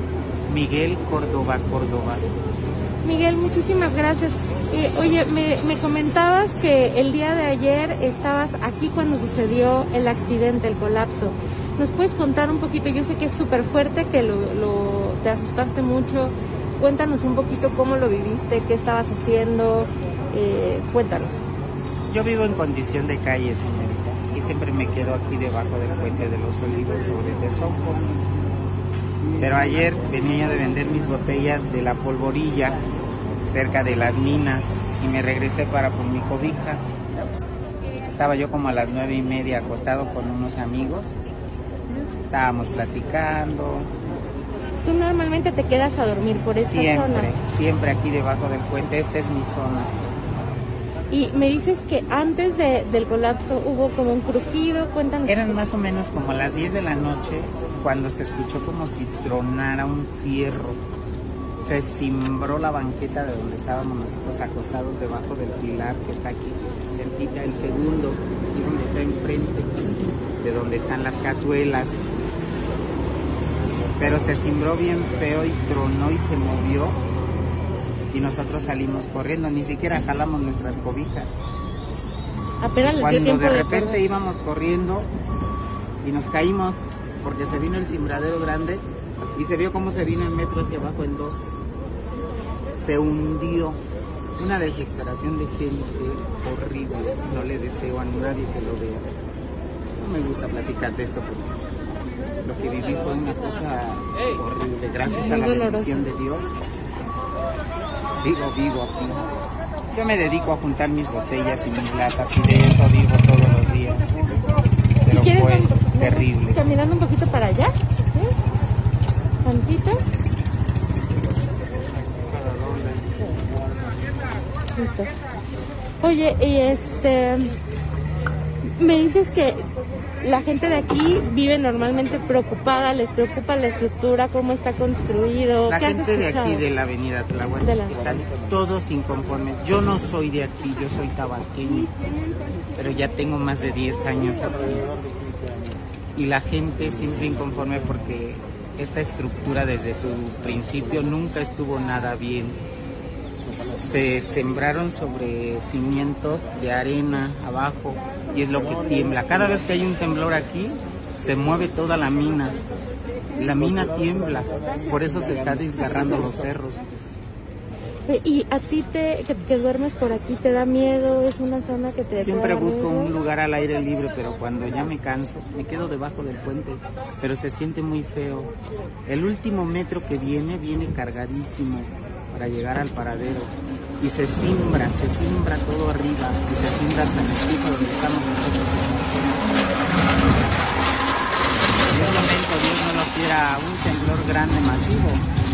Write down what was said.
Miguel Córdoba Córdoba. Miguel, muchísimas gracias. Eh, oye, me, me comentabas que el día de ayer estabas aquí cuando sucedió el accidente, el colapso. ¿Nos puedes contar un poquito? Yo sé que es súper fuerte, que lo, lo- te asustaste mucho. Cuéntanos un poquito cómo lo viviste, qué estabas haciendo. Eh, cuéntanos. Yo vivo en condición de calle, señorita, y siempre me quedo aquí debajo del puente de los olivos sobre Tezonco. Pero ayer venía de vender mis botellas de la polvorilla cerca de las minas y me regresé para por mi cobija. Estaba yo como a las nueve y media acostado con unos amigos. Estábamos platicando, Tú normalmente te quedas a dormir por esta siempre, zona. siempre aquí debajo del puente. Esta es mi zona. Y me dices que antes de- del colapso hubo como un crujido. Cuéntanos. Eran más o menos como las 10 de la noche cuando se escuchó como si tronara un fierro. Se cimbró la banqueta de donde estábamos nosotros acostados debajo del pilar que está aquí, cerquita el segundo, y donde está enfrente, de donde están las cazuelas. Pero se cimbró bien feo y tronó y se movió. Y nosotros salimos corriendo, ni siquiera jalamos nuestras cobijas. Apenas Cuando de repente íbamos corriendo y nos caímos porque se vino el cimbradero grande y se vio cómo se vino el metro hacia abajo en dos. Se hundió. Una desesperación de gente horrible. No le deseo a nadie que lo vea. No me gusta platicar de esto porque lo que viví fue una cosa horrible. Gracias a la bendición de Dios. Sigo vivo aquí. Yo me dedico a juntar mis botellas y mis latas y de eso vivo todos los días. Pero ¿Quieres fue vamos terrible. Caminando un poquito para allá. ¿Ves? Tantito. Listo. Oye, y este. Me dices que la gente de aquí vive normalmente preocupada, les preocupa la estructura, cómo está construido. La ¿Qué has gente de aquí de la avenida De la- están todos inconformes. Yo no soy de aquí, yo soy tabasqueño, pero ya tengo más de 10 años aquí. Y la gente siempre inconforme porque esta estructura desde su principio nunca estuvo nada bien. Se sembraron sobre cimientos de arena abajo y es lo que tiembla. Cada vez que hay un temblor aquí, se mueve toda la mina. La mina tiembla, por eso se está desgarrando los cerros. ¿Y a ti te, que, que duermes por aquí te da miedo? ¿Es una zona que te Siempre busco un lugar al aire libre, pero cuando ya me canso, me quedo debajo del puente, pero se siente muy feo. El último metro que viene, viene cargadísimo para llegar al paradero y se simbra, se simbra todo arriba y se simbra hasta en el piso donde estamos nosotros. En un momento, Dios no lo quiera, un temblor grande, masivo.